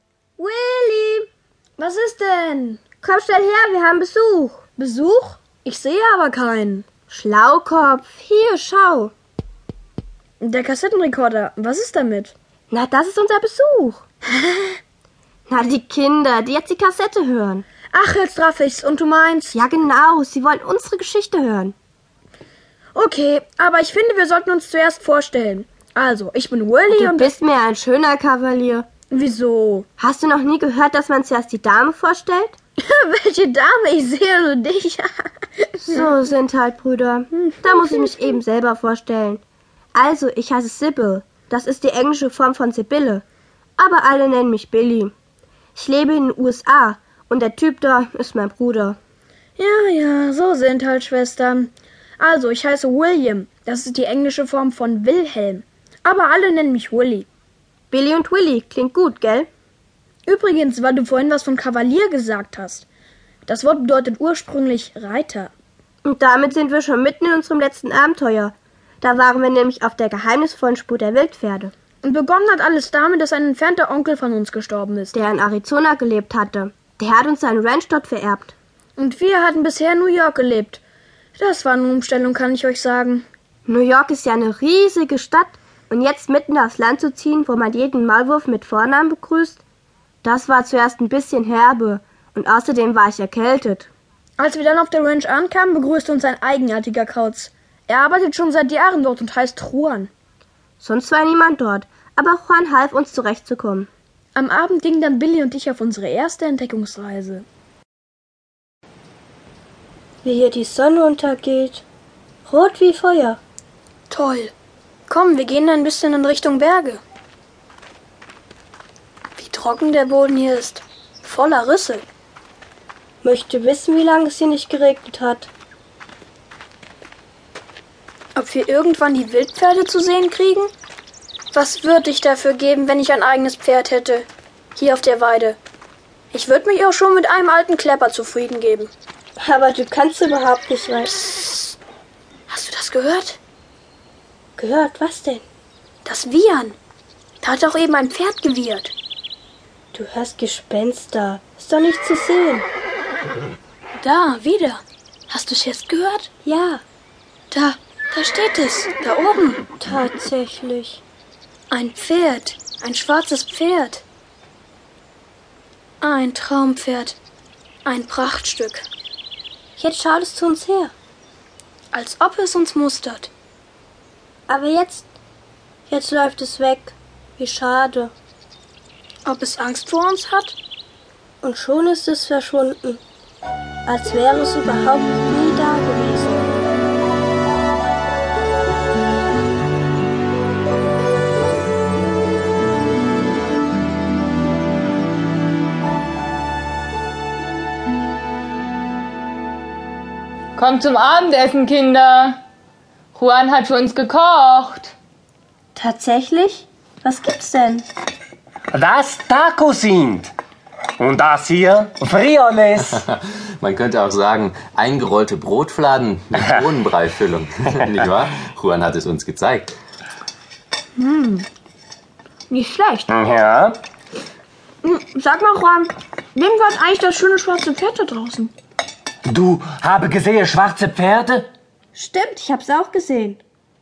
Willi! Was ist denn? Komm schnell her, wir haben Besuch. Besuch? Ich sehe aber keinen. Schlaukopf, hier, schau. Der Kassettenrekorder, was ist damit? Na, das ist unser Besuch. Na, die Kinder, die jetzt die Kassette hören. Ach, jetzt raff ich's und du meinst. Ja, genau, sie wollen unsere Geschichte hören. Okay, aber ich finde, wir sollten uns zuerst vorstellen. Also, ich bin Willy Du und. bist mir ein schöner Kavalier. Wieso? Hast du noch nie gehört, dass man zuerst die Dame vorstellt? Welche Dame, ich sehe nur dich. So sind halt Brüder. Da muss ich mich eben selber vorstellen. Also, ich heiße Sybil. Das ist die englische Form von Sibylle. Aber alle nennen mich Billy. Ich lebe in den USA und der Typ da ist mein Bruder. ja, ja, so sind halt Schwestern. Also, ich heiße William. Das ist die englische Form von Wilhelm. Aber alle nennen mich Willy. Billy und Willy klingt gut, gell? Übrigens, weil du vorhin was von Kavalier gesagt hast. Das Wort bedeutet ursprünglich Reiter. Und damit sind wir schon mitten in unserem letzten Abenteuer. Da waren wir nämlich auf der geheimnisvollen Spur der Wildpferde, Und begonnen hat alles damit, dass ein entfernter Onkel von uns gestorben ist. der in Arizona gelebt hatte. Der hat uns seinen Ranch dort vererbt. Und wir hatten bisher in New York gelebt. Das war eine Umstellung, kann ich euch sagen. New York ist ja eine riesige Stadt und jetzt mitten aufs Land zu ziehen, wo man jeden Maulwurf mit Vornamen begrüßt, das war zuerst ein bisschen herbe und außerdem war ich erkältet. Als wir dann auf der Ranch ankamen, begrüßte uns ein eigenartiger Kauz. Er arbeitet schon seit Jahren dort und heißt Juan. Sonst war niemand dort, aber Juan half uns zurechtzukommen. Am Abend gingen dann Billy und ich auf unsere erste Entdeckungsreise. Wie hier die Sonne untergeht, rot wie Feuer. Toll. Komm, wir gehen ein bisschen in Richtung Berge. Wie trocken der Boden hier ist. Voller Risse. Möchte wissen, wie lange es hier nicht geregnet hat. Ob wir irgendwann die Wildpferde zu sehen kriegen? Was würde ich dafür geben, wenn ich ein eigenes Pferd hätte? Hier auf der Weide. Ich würde mich auch schon mit einem alten Klepper zufrieden geben. Aber du kannst überhaupt nicht reiten. Hast du das gehört? Gehört, was denn? Das Wiehern. Da hat auch eben ein Pferd gewiehert. Du hörst Gespenster. Ist doch nicht zu sehen. Da, wieder. Hast du es jetzt gehört? Ja, Da, da steht es. Da oben. tatsächlich. Ein Pferd, ein schwarzes Pferd. Ein Traumpferd, ein Prachtstück, Jetzt schaut es zu uns her. als ob es uns mustert. Aber jetzt, jetzt läuft es weg. Wie schade. Ob es Angst vor uns hat? Und schon ist es verschwunden. Als wäre es überhaupt nie da gewesen. Kommt zum Abendessen, Kinder. Juan hat für uns gekocht. Tatsächlich? Was gibt's denn? das Tacos sind. Und das hier Frioles. Man könnte auch sagen, eingerollte Brotfladen mit Bohnenbreifüllung. Nicht wahr? Juan hat es uns gezeigt. Nicht schlecht. ja, Hm, Sag mal, Juan, wem gehört eigentlich das schöne schwarze Pferd da draußen? du habe gesehen schwarze Pferde? Stimmt, ich hab's auch gesehen.